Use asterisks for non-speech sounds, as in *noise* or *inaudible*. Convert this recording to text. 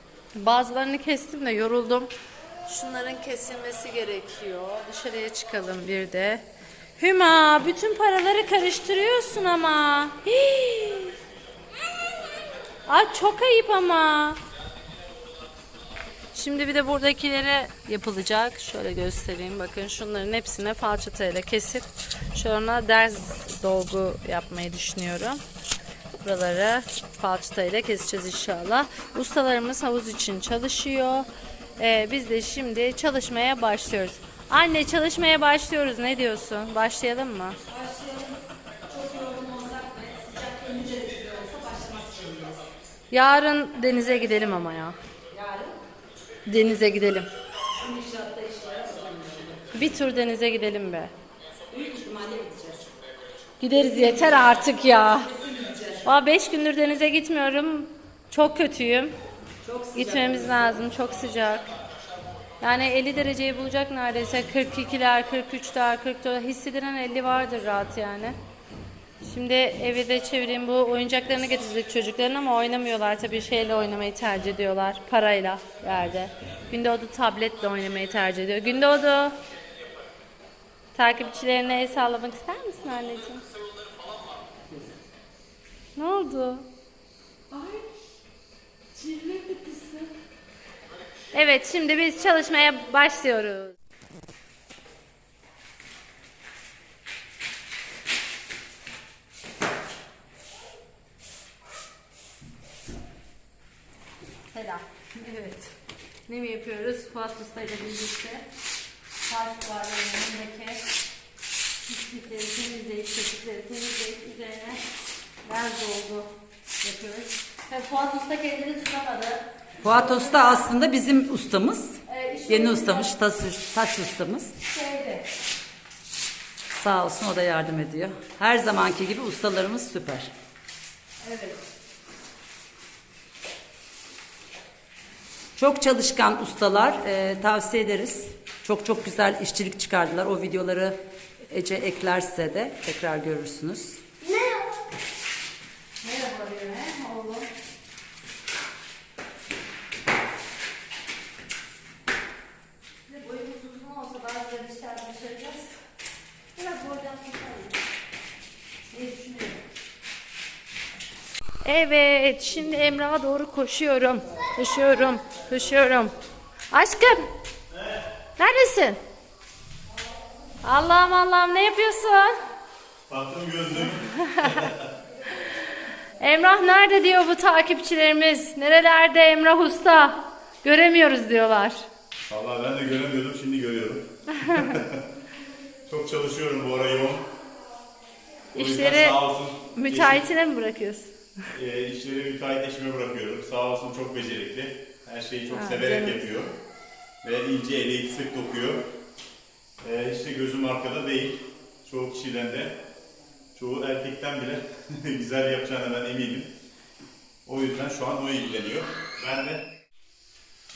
Bazılarını kestim de yoruldum. Şunların kesilmesi gerekiyor. Dışarıya çıkalım bir de. Hüma bütün paraları karıştırıyorsun ama. Hii. Ay çok ayıp ama. Şimdi bir de buradakilere yapılacak. Şöyle göstereyim. Bakın şunların hepsine falçatayla kesip şuna ders dolgu yapmayı düşünüyorum. Buraları falçatayla keseceğiz inşallah. Ustalarımız havuz için çalışıyor. Ee, biz de şimdi çalışmaya başlıyoruz. Anne çalışmaya başlıyoruz. Ne diyorsun? Başlayalım mı? Yarın denize gidelim ama ya. Denize gidelim. Bir tur denize gidelim be. Gideriz yeter artık ya. Valla 5 gündür denize gitmiyorum. Çok kötüyüm. Gitmemiz lazım. Çok sıcak. Yani 50 dereceyi bulacak neredeyse. 42'ler, 43'ler, 44'ler. Hissedilen 50 vardır rahat yani. Şimdi evi de çevireyim. Bu oyuncaklarını getirdik çocukların ama oynamıyorlar. Tabii şeyle oynamayı tercih ediyorlar. Parayla yerde. Gündoğdu tabletle oynamayı tercih ediyor. Gündoğdu. Takipçilerine el sallamak ister misin anneciğim? Ne oldu? Evet şimdi biz çalışmaya başlıyoruz. Evet. Ne mi yapıyoruz? Fuat Usta ile birlikte duvarların yanındaki pislikleri temizleyip, çocukları temizleyip üzerine beyaz dolgu yapıyoruz. Tabii Fuat Usta kendini tutamadı. Fuat Usta aslında bizim ustamız. Ee, işte Yeni ustamız, taş, taş ustamız. Şeydi. Sağ olsun o da yardım ediyor. Her zamanki gibi ustalarımız süper. Evet. Çok çalışkan ustalar e, tavsiye ederiz. Çok çok güzel işçilik çıkardılar. O videoları Ece ekler size de tekrar görürsünüz. Evet, şimdi Emrah'a doğru koşuyorum. Koşuyorum, koşuyorum. Aşkım. Neredesin? Allah'ım Allah'ım ne yapıyorsun? Taktım gözlüğüm. *laughs* Emrah nerede diyor bu takipçilerimiz. Nerelerde Emrah Usta? Göremiyoruz diyorlar. Vallahi ben de göremiyordum, şimdi görüyorum. *laughs* Çok çalışıyorum bu ara yoğun. O İşleri müteahhitine mi bırakıyorsun? E, işleri müteahhit eşime bırakıyorum. Sağ olsun çok becerikli. Her şeyi çok Ha, severek canım. yapıyor. Ve ince eleyip sık dokuyor. E, işte gözüm arkada değil. Çoğu kişiden de. Çoğu erkekten bile *laughs* güzel yapacağına ben eminim. O yüzden şu an o ilgileniyor. Ben de